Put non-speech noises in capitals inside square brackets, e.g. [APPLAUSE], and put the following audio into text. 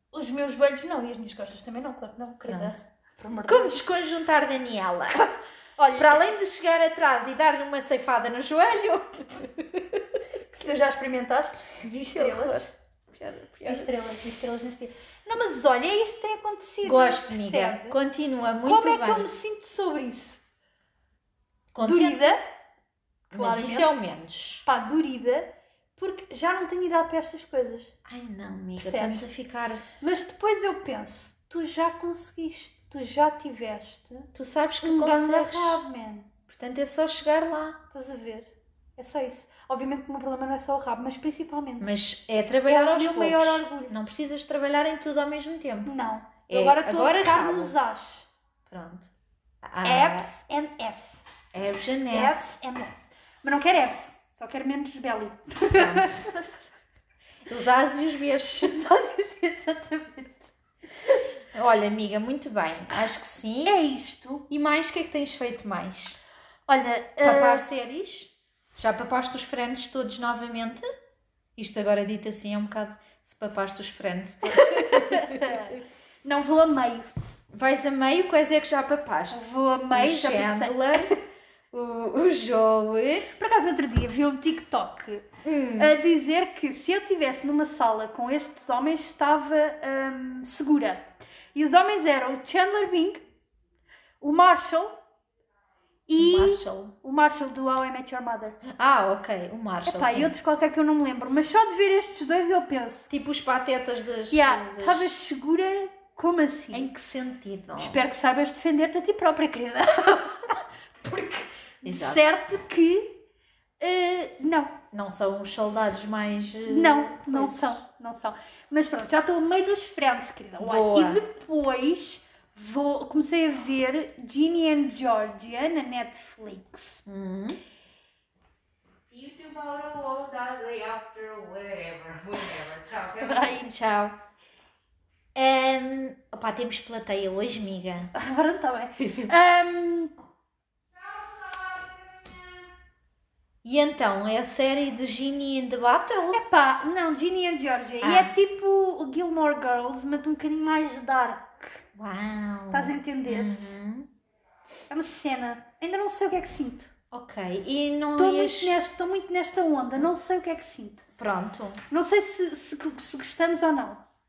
Os meus joelhos não, e as minhas costas também não, claro que não, querida. Por amor de Como desconjuntar [LAUGHS] Daniela? Olha, Para além de chegar atrás e dar-lhe uma ceifada no [LAUGHS] joelho. se tu já experimentaste, vi estrelas. Piada, Vi piada. estrelas, vi estrelas nesse dia. Não, mas olha, é isto que tem acontecido. Gosto, percebe? amiga. Continua muito Como é bem. que eu me sinto sobre isso? Contente. Dorida, Mas claramente. isso é o menos. um pá, dorida, porque já não tenho idade para estas coisas. Ai não, amiga, Percebes? estamos a ficar. Mas depois eu penso, tu já conseguiste, tu já tiveste Tu sabes que um ganda consegues. rabo, man. Portanto, é só chegar lá. Estás a ver? É só isso. Obviamente que o meu problema não é só o rabo, mas principalmente. Mas é trabalhar É o aos meu poucos. maior orgulho. Não precisas trabalhar em tudo ao mesmo tempo. Não. É, agora estou agora a ficar rabo. nos as. Pronto. Ah, é Apps and S. Apps and apps. Apps and S. Mas não quero apps, só quero menos belly. Pronto. Os as e os bs. [LAUGHS] Exatamente. Olha, amiga, muito bem. Acho que sim. É isto. E mais, o que é que tens feito mais? Olha, eh, Papar séries? Já papaste os frenes todos novamente? Isto agora dito assim é um bocado se papaste os friends. Não vou a meio. Vais a meio, quais é que já papaste? Vou a meio, o já passei. Chandler, o, o Joey. Por acaso, no outro dia vi um TikTok a dizer que se eu estivesse numa sala com estes homens, estava hum, segura. E os homens eram o Chandler Bing, o Marshall e O Marshall. o Marshall do How I Met Your Mother. Ah, ok, o Marshall. Epá, sim. e outros qualquer que eu não me lembro, mas só de ver estes dois eu penso. Tipo os patetas das. Yeah, das- estavas segura? Como assim? Em que sentido? Espero que saibas defender-te a ti própria, querida. [LAUGHS] Porque de Exato. certo que eh, não, Não são os soldados mais. eh, não, não coisas. são, não são. Mas pronto, já estou a meio dos friends, querida. Olha, Boa. E depois vou, comecei a ver Ginny and Georgia na Netflix. [LAUGHS] Hum. See you tomorrow or the day after, wherever, [LAUGHS] whenever. Tchau, até mais. Ai, Tchau. Ahm, opá, temos plateia hoje, amiga. agora está bem. Ahm, E então, é a série de Ginny and the Battle? epá, não, Ginny and Georgia. E Ah. é tipo o Gilmore Girls, mas um bocadinho mais dark. Uau! Estás a entender? Uhum. É uma cena. Ainda não sei o que é que sinto. Ok, e não Estou ias... muito, nesta- tô muito nesta onda, não sei o que é que sinto. Pronto, Não sei se, se- se gostamos ou não.